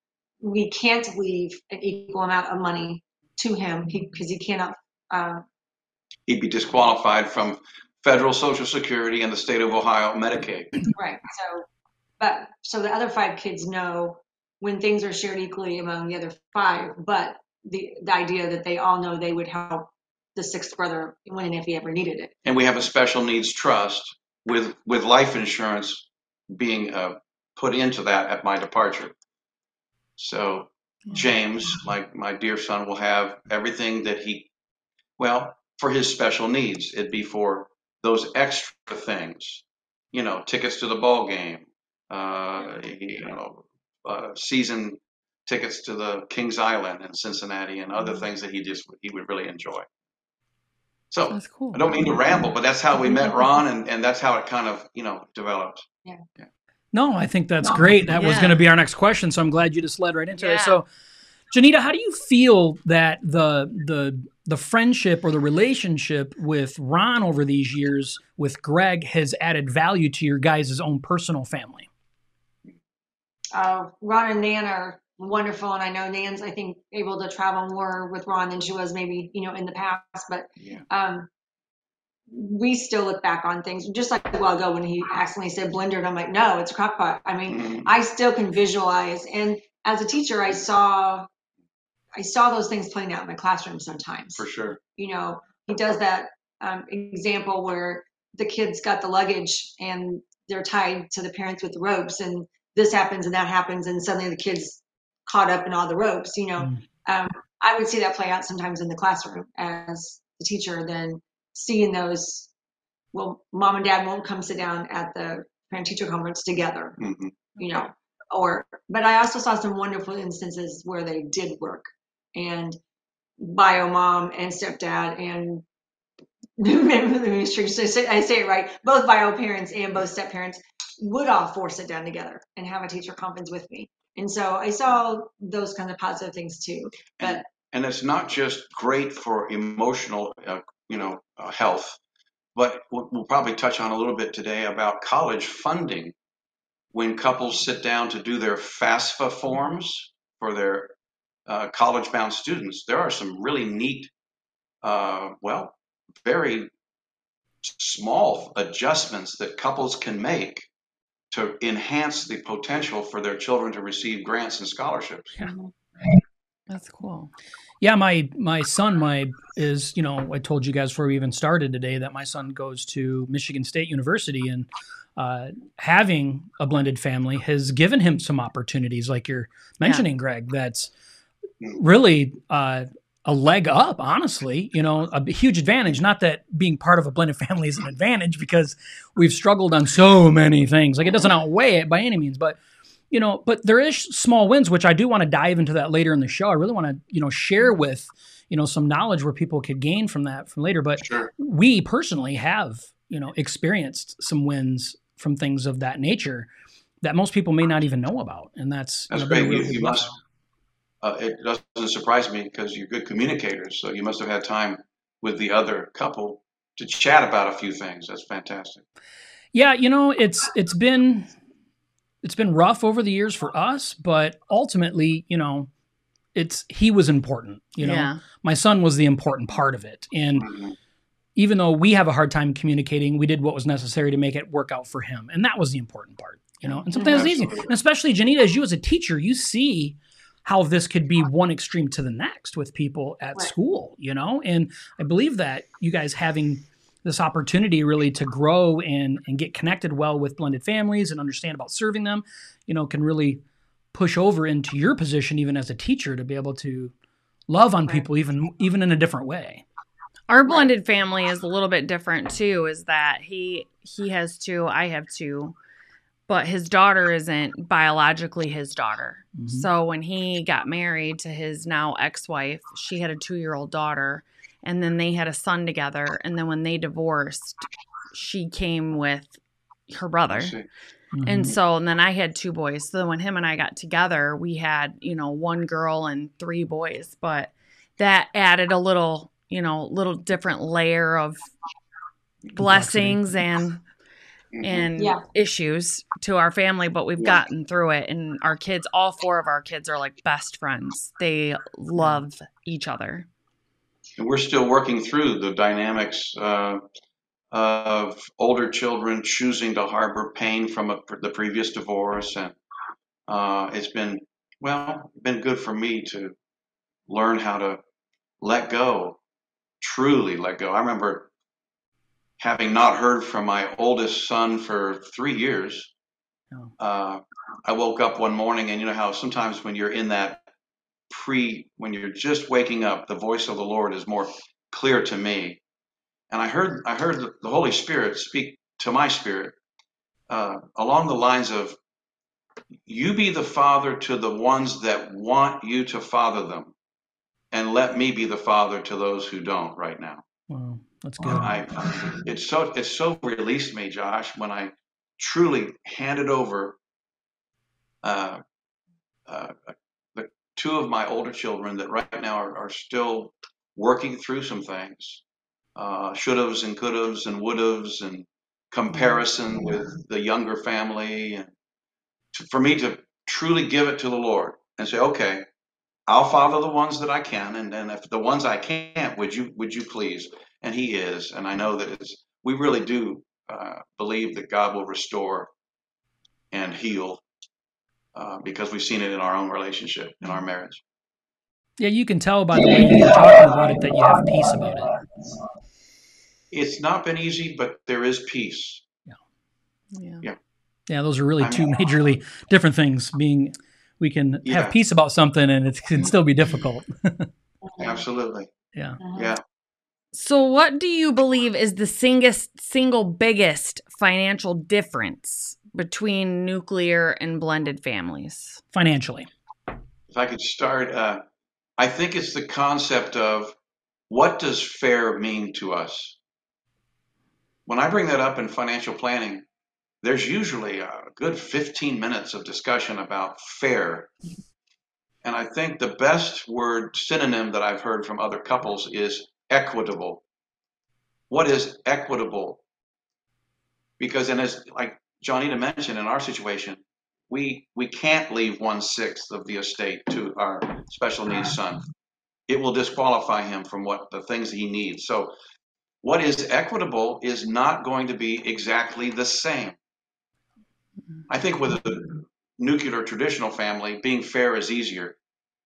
we can't leave an equal amount of money to him because he cannot. Uh, He'd be disqualified from federal Social Security and the state of Ohio Medicaid. right. So, but so the other five kids know when things are shared equally among the other five, but the the idea that they all know they would help the sixth brother when and if he ever needed it. And we have a special needs trust with with life insurance being uh, put into that at my departure. So James, my my dear son, will have everything that he, well, for his special needs. It'd be for those extra things, you know, tickets to the ball game, uh, you know, uh, season tickets to the Kings Island in Cincinnati, and other things that he just he would really enjoy. So That's cool. I don't mean to ramble, but that's how we met Ron, and, and that's how it kind of you know developed. No, I think that's great. That was going to be our next question, so I'm glad you just led right into it. So, Johnita, how do you feel that the the the friendship or the relationship with Ron over these years with Greg has added value to your guys' own personal family? uh, Ron and Nan are wonderful, and I know Nan's I think able to travel more with Ron than she was maybe you know in the past. But Yeah. um, we still look back on things just like a while ago when he accidentally said blender, and I'm like, no, it's a crock pot. I mean, Mhm. I still can visualize, and as a teacher, I saw I saw those things playing out in my classroom sometimes For sure. you know, he does that um, example where the kids got the luggage and they're tied to the parents with the ropes, and this happens and that happens, and suddenly the kids caught up in all the ropes. You know, Mm. um, I would see that play out sometimes in the classroom as the teacher, then seeing those. Well, mom and dad won't come sit down at the parent teacher conference together hmm you know, or but I also saw some wonderful instances where they did work and bio mom and stepdad and let me sure I say it right, both bio parents and both step parents would all four sit down together and have a teacher conference with me. And so I saw those kind of positive things too. But And it's not just great for emotional, uh, you know, uh, health, but we'll, probably touch on a little bit today about college funding. When couples sit down to do their FAFSA forms for their uh, college-bound students, there are some really neat, uh, well, very small adjustments that couples can make to enhance the potential for their children to receive grants and scholarships. That's cool. Yeah, my my son, my is you know I told you guys before we even started today that my son goes to Michigan State University and uh, having a blended family has given him some opportunities, like you're mentioning, Greg. That's really uh, a leg up, honestly. You know, a huge advantage. Not that being part of a blended family is an advantage because we've struggled on so many things. Like it doesn't outweigh it by any means, but you know, but there is small wins, which I do want to dive into that later in the show. I really want to, you know, share with, you know, some knowledge where people could gain from that from later. But Sure. we personally have, you know, experienced some wins from things of that nature that most people may not even know about, and that's you That's know, great. You, really you good must. Uh, it doesn't surprise me because you're good communicators, so you must have had time with the other couple to chat about a few things. That's fantastic. Yeah, you know, it's it's been it's been rough over the years for us, but ultimately, you know, it's he was important. You know, yeah. my son was the important part of it, and even though we have a hard time communicating, we did what was necessary to make it work out for him, and that was the important part. You know, and sometimes it's easy, and especially Johnita, as you as a teacher, you see how this could be one extreme to the next with people at Right. school. You know, and I believe that you guys having this opportunity really to grow and and get connected well with blended families and understand about serving them, you know, can really push over into your position even as a teacher to be able to love on Right. people even even in a different way. Our blended family is a little bit different too. Is that he he has two, I have two, but his daughter isn't biologically his daughter. Mhm. So when he got married to his now ex-wife, she had a two-year-old daughter, and then they had a son together. And then when they divorced, she came with her I brother. see. And so, and then I had two boys. So when him and I got together, we had, you know, one girl and three boys. But that added a little, you know, little different layer of blessings and Mhm. and Yeah. issues to our family, but we've Yeah. gotten through it. And our kids, all four of our kids, are like best friends. They love each other. And we're still working through the dynamics uh, of older children choosing to harbor pain from a, the previous divorce, and uh, it's been well, been good for me to learn how to let go, truly let go. I remember having not heard from my oldest son for three years. Oh. Uh, I woke up one morning, and you know how sometimes when you're in that pre, when you're just waking up, the voice of the Lord is more clear to me. And I heard, I heard the Holy Spirit speak to my spirit uh, along the lines of, "You be the father to the ones that want you to father them, and let me be the father to those who don't." Right now, Wow, that's good. I, it's so it's so released me, Josh, when I truly handed over uh, uh, two of my older children that right now are, are still working through some things, uh, should-haves and could-haves and would-haves and comparison with the younger family, and to, for me to truly give it to the Lord and say, okay, I'll father the ones that I can, and then if the ones I can't, would you would you please? And He is, and I know that it's, we really do uh, believe that God will restore and heal uh, because we've seen it in our own relationship, in our marriage. Yeah, you can tell by the way you're talking about it that you have peace about it. It's not been easy, but there is peace. Yeah. Yeah, Yeah. those are really I two mean- majorly different things. Being we can Yeah. have peace about something and it can still be difficult. Absolutely. yeah. Yeah. So, what do you believe is the singest, single biggest financial difference between nuclear and blended families? Financially. If I could start, uh, I think it's the concept of what does fair mean to us? When I bring that up in financial planning, there's usually a good 15 minutes of discussion about fair. And I think the best word synonym that I've heard from other couples is equitable. What is equitable? Because, and as like Johnita mentioned in our situation, we we can't leave one sixth of the estate to our special needs son. It will disqualify him from what the things he needs. So, what is equitable is not going to be exactly the same. I think with a nuclear traditional family, being fair is easier